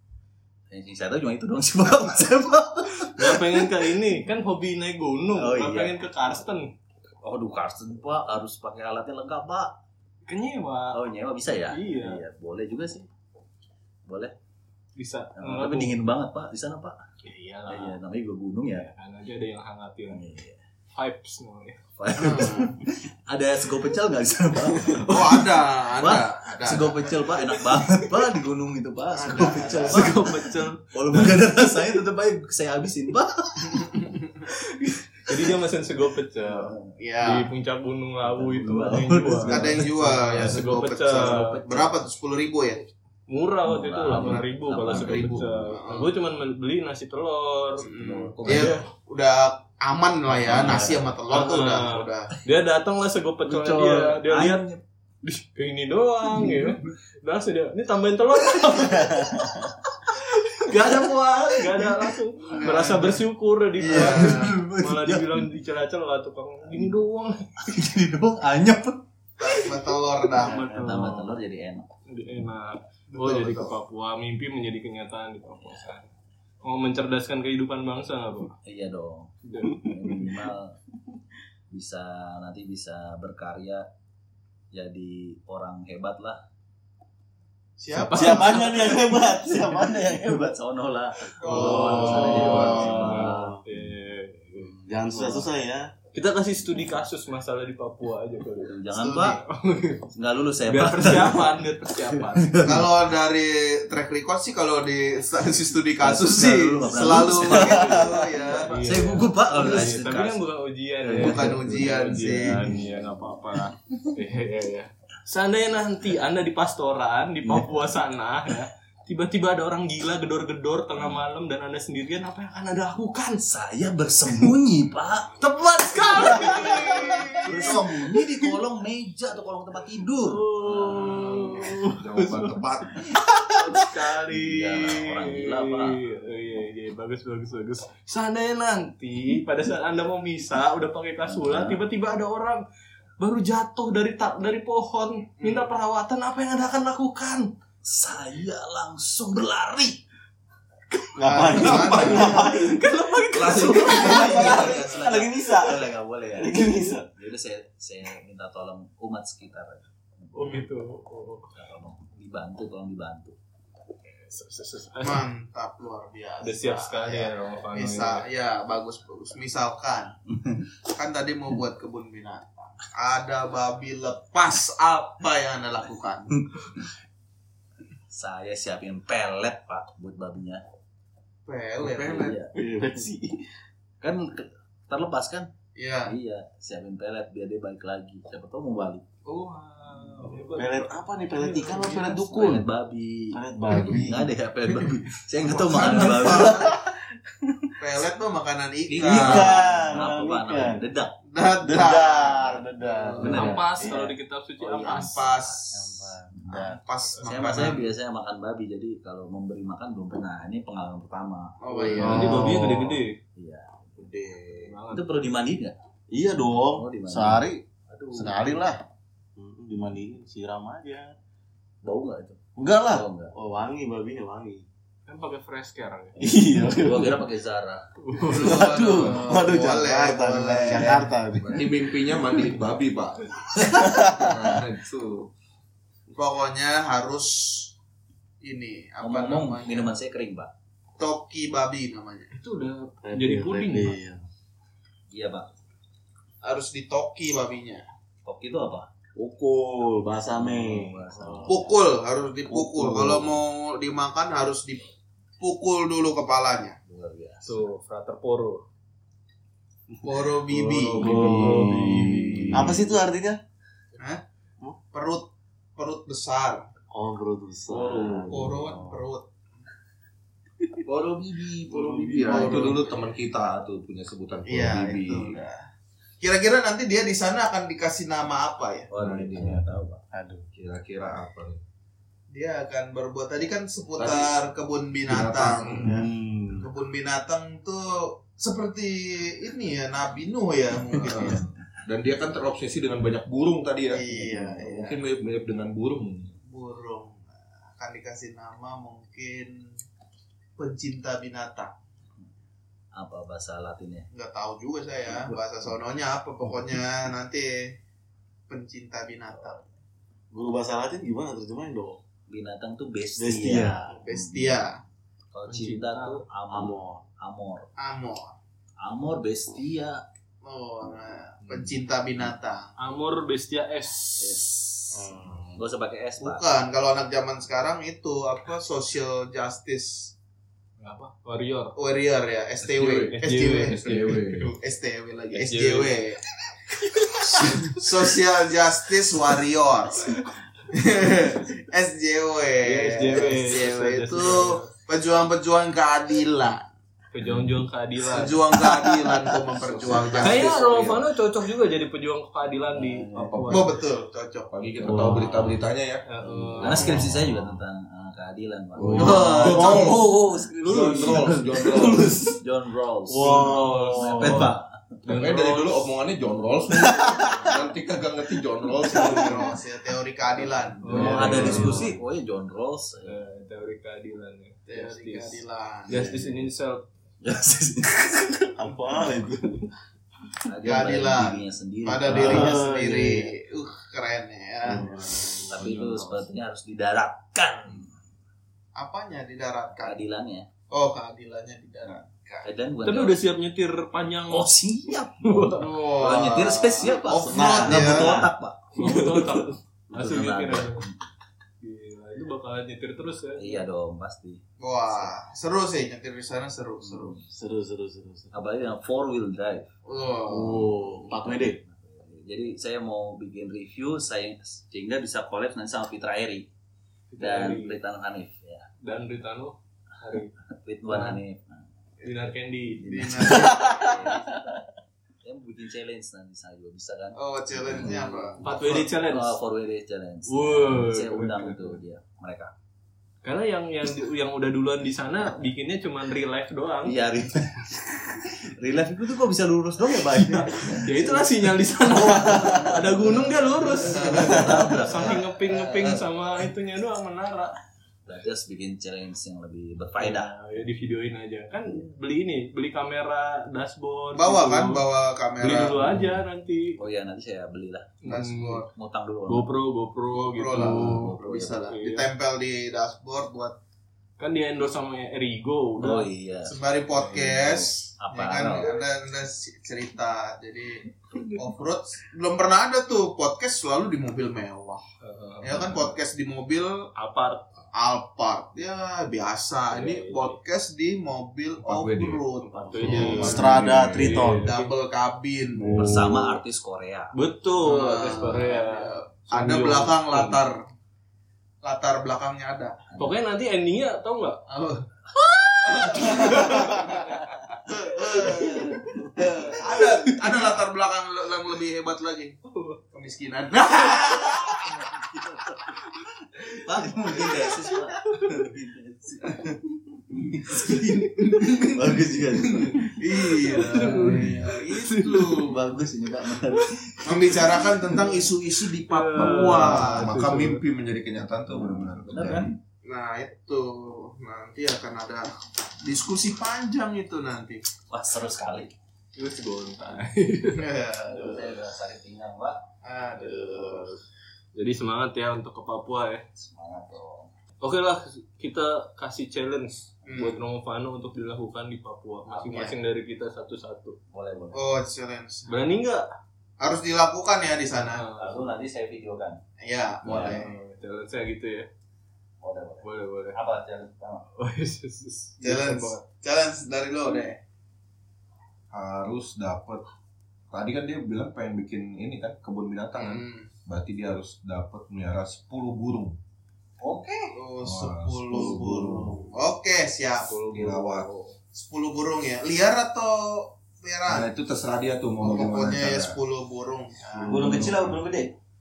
Yang saya tahu cuma itu doang sih bang. Saya Bang. Gak pengen ke ini, kan hobi naik gunung. Oh, Gak iya. pengen ke Karsten. Aduh Karsten pak harus pakai alatnya lengkap pak. Kenyewa. Oh nyewa bisa ya? Iya. boleh juga sih. Boleh. Bisa. Nah, tapi dingin banget pak di sana pak. Ya Ya, iyalah. Iya namanya juga gunung ya. Kan aja ada yang hangatin. Iya. Vibes namanya. Ada sego pecel nggak di sana pak? Oh ada, ada, Wah, ada. Sego pecel pak enak banget pak di gunung itu pak. Sego pecel pak. Sego pecel. Walaupun gak ada rasanya tetap aja saya habisin pak. Jadi dia mesen sego pecel. Di Iya. puncak gunung Lawu Ya, itu Ya. Gunung ada yang jual. Lawu. Ada yang jual ya sego pecel. pecel. Berapa tuh? Sepuluh ribu ya? Murah waktu itu Murah, delapan ribu kalau sego 8.000. pecel. Gue cuma beli nasi telur. Iya. Ya udah aman lah ya Iya. nasi sama telur tuh Ah. udah udah. Dia datang lah sego pecelnya dia. Dia lihat ayamnya. Dih, kayak ini doang ya. Langsung dia, ini tambahin telur. gak ada puas, gak ada langsung. Merasa bersyukur di Iya. Malah Iya. dibilang dicela-cela tukang ini doang. Jadi doang anyep. Sama telur dah. Tambah telur jadi enak. Enak. Betul, Oh jadi ke betul. Papua, mimpi menjadi kenyataan di Papua sana. Mau mencerdaskan kehidupan bangsa nggak, Bro? Iya dong. Dan- minimal bisa nanti bisa berkarya jadi orang hebat lah Siapa? Siapanya nih yang hebat? Siapanya yang hebat? hebat sono lah Oh. Iya. Jangan susah-susah ya. Kita kasih studi kasus masalah di Papua aja kali. jangan Studi. pak nggak lulus saya Biar pak persiapan, biar persiapan. Kalau dari track record sih kalau di studi studi kasus Kasus sih selalu nggak pernah selalu pakai gitu ya. Iya. saya gugup pak Iya, lulus tapi kan bukan ujian ya. Bukan ujian sih. Iya, enggak apa-apa lah. Iya, iya, iya. Seandainya nanti Anda di pastoran di Papua sana ya, tiba-tiba ada orang gila gedor-gedor tengah malam dan Anda sendirian apa yang akan Anda lakukan? saya bersembunyi pak Tepat sekali. bersembunyi di kolong meja atau kolong tempat tidur Oh. Jawaban tepat. Tepat sekali. Iyalah, orang gila, Pak. Iya, Iya, iya, bagus bagus bagus. Seandainya nanti pada saat Anda mau misa udah pakai kasulan, tiba-tiba ada orang baru jatuh dari tak dari pohon minta perawatan apa yang anda akan lakukan saya langsung berlari Ngapain? Ngapain? Ngapain? langsung berlari Lagi bisa. iya, boleh nggak boleh ya Lagi bisa. jadi saya saya minta tolong umat sekitar Oh gitu. Oh. tolong dibantu tolong dibantu Mantap luar biasa. Udah siap sekali ya Romano. Bisa, ya bagus bagus. Misalkan, kan tadi mau buat kebun binatang, ada babi lepas apa yang anda lakukan? saya siapin pelet pak buat babinya Oh, Pelet. Iya. kan ke- terlepas kan Iya. iya siapin pelet biar dia balik lagi siapa tahu mau balik ya? Iya, Pelet apa nih? Pelet ikan apa pelet dukun? pelet babi Pelet nggak ada ya pelet babi saya nggak tahu Makanan makanan babi Pelet tuh makanan ikan. Ikan. apa pak namanya Ikan. dedak Dedar, dedar. Bener ya? Ampas Iya. kalau di kitab suci Oh, iya. ampas. Ampas. Nah, Dedar. Ampas saya masanya makanan. biasanya makan babi jadi kalau memberi makan belum pernah ini pengalaman pertama Oh iya. Nanti babinya gede-gede. Gede. Banget. itu perlu dimandiin nggak Iya dong. Oh, dimana? Sehari aduh sekali lah. Mm, Dimandiin, siram aja. bau nggak itu Enggak lah. bau nggak Oh, wangi babinya wangi. Kan pakai fresh care. Iya. gua kira pakai zara Waduh, waduh Boleh, Jakarta, boleh. Jakarta nih. Berarti mimpinya mandi babi, Pak. Nah, itu. Pokoknya harus ini apa ngomong-ngomong namanya? minuman saya kering pak Toki babi namanya. Itu udah Jadi puding, Iya. iya pak Harus ditoki babinya. kopi itu apa Pukul, bahasa me. Pukul harus dipukul. Pukul. Kalau mau dimakan harus dipukul dulu kepalanya. luar biasa tuh frater poro. Poro bibi, Oh. Apa sih itu artinya? perut perut besar. Oh, perut besar. Poro kan perut. Poro bibi, poro bibi. Nah, Ya, itu dulu teman kita tuh punya sebutan poro Iya, bibi. itu udah. Kira-kira nanti dia di sana akan dikasih nama apa ya? Oh, ini dia nggak tahu pak. Kira-kira apa nih? Dia akan berbuat tadi kan seputar kebun binatang. Hmm. Kebun binatang tuh seperti ini ya Nabi Nuh ya mungkin. ya. Dan dia kan terobsesi dengan banyak burung tadi ya. iya, iya. Mungkin mirip-mirip dengan burung. Burung akan dikasih nama Kan mungkin pencinta binatang. apa bahasa Latinnya? Nggak tahu juga saya ya, bahasa sononya apa pokoknya nanti pencinta binatang. Guru bahasa Latin gimana terjemahin dong? Binatang tuh bestia. Bestia. Oh, Bestia, Kalau cinta tuh amor. Amor. Amor. amor. Amor bestia. Oh, nah, pencinta binatang. Amor Bestia S. Hmm. Yes. Gak usah pakai S, Pak. Bukan kalau anak zaman sekarang itu apa social justice Apa? Warrior. warrior ya STW SJW. STW STW lagi SJW social justice warrior SJW SJW. SJW itu pejuang-pejuang keadilan Pejuang-juang keadilan. pejuang keadilan untuk memperjuangkan Kayaknya justice warrior. Romano cocok juga jadi pejuang keadilan di Papua. Eh, Oh, betul cocok Pagi kita tahu berita-beritanya ya. Heeh. Karena skripsi saya juga tentang eh, keadilan, Pak. Oh. iya. Wah, Oh, cocok. oh, oh, John lulus. Rawls, John Rawls. John Rawls. Wow. Mepet, Pak. Makanya dari dulu omongannya John Rawls. Nanti kagak ngerti John Rawls. Rawls ya, teori keadilan Oh, Oh, ada ada di diskusi, oh ya John Rawls. Eh, teori keadilan ya. teori Justice. keadilan Justice in itself. Ya, Apa itu? Keadilan. dirinya sendiri. pada Pak. dirinya sendiri uh keren ya Tapi itu sepertinya harus didaratkan apanya didaratkan keadilannya. oh keadilannya didaratkan Keadilan bukan. Tapi Kan udah siap nyetir panjang. Oh siap. Wah. Kalau nyetir spesial pak. Nah, off road Nggak- nggak ya butuh otak pak. Total. Langsung Betul, nyetir Pak. aja. Gila, itu bakalan nyetir terus ya. Iya dong pasti. wah seru sih nyetir di sana seru seru Seru seru seru. seru. Apalagi yang four wheel drive. Wah. Oh, 4 WD. Jadi saya mau bikin review saya sehingga bisa collab nanti sama Fitra Eri dan Dari- Ridwan Hanif ya. dan Ritano hari Ridwan Hanif. Nah, Dinar Candy. Dinas- saya mau bikin challenge nanti saya juga bisa kan. oh challenge-nya apa 4WD challenge. Oh, four wheel drive challenge. Wow. Saya undang itu dia mereka. Karena yang yang yang udah duluan di sana bikinnya cuman real life doang. Iya, re- relief itu tuh kok bisa lurus dong ya, Pak? Ya itulah sinyal di sana. Ada gunung dia lurus. Saking ngeping-ngeping Iya. sama itunya doang menara. Terus Nah, bikin challenge yang lebih Nah, berfaedah. ya di videoin aja. Kan beli ini, beli kamera dashboard. bawa gitu. kan bawa Beli dulu kamera aja nanti. Hmm. Oh iya, nanti saya belilah. dashboard Ngutang dulu. GoPro, GoPro, GoPro gitu. lah GoPro, bisa lah iya. ditempel di dashboard buat Kan di endorse sama Erigo Oh udah. iya. sembari podcast Apa? ya kan ada, ada cerita jadi off road belum pernah ada tuh podcast selalu di mobil mewah ya kan podcast di mobil Eh, Apart. Alphard ya Iya, biasa ini iya. podcast di mobil off WD. road Patuhnya. Strada Triton. double kabin Bersama artis Korea. Betul, Ah, artis Korea. ada Sambil- belakang latar latar belakangnya ada Pokoknya nanti endingnya tau nggak? Apa? ada ada latar belakang yang lebih hebat lagi kemiskinan Pak, mungkin desis, Pak. Bagus juga. iya itu Bagus ini, Pak. membicarakan tentang isu-isu di Iya, Papua Maka mimpi menjadi kenyataan tuh benar-benar. Benar kan? Nah itu nanti akan ada diskusi panjang itu nanti. Wah, seru sekali. Terus gontai. Saya udah sakit pinggang, Pak. Aduh. Jadi semangat ya untuk ke Papua ya. Semangat dong. Oke lah, kita kasih challenge Hmm. buat Romovano untuk dilakukan di Papua. Masing-masing dari kita satu-satu. Boleh, boleh. Oh challenge Berani nggak? Nah, harus dilakukan ya di sana. Lalu nanti saya videokan. Ya boleh. Challenge saya gitu ya. Boleh, boleh. Boleh boleh. Apa challenge pertama? Oh, Yesus. Challenge challenge dari lo deh. Harus dapat. Tadi kan dia bilang pengen bikin ini kan kebun binatang kan. Hmm. Berarti dia harus dapat melihara 10 burung. Oke. Oh, Wah, sepuluh 10 burung. Oke siap. 10 dirawat. Sepuluh burung ya. Liar atau Nah peliharaan? itu terserah dia tuh Oh, mau gimana Pokoknya ya cara. sepuluh burung. Ya. Burung kecil apa burung gede?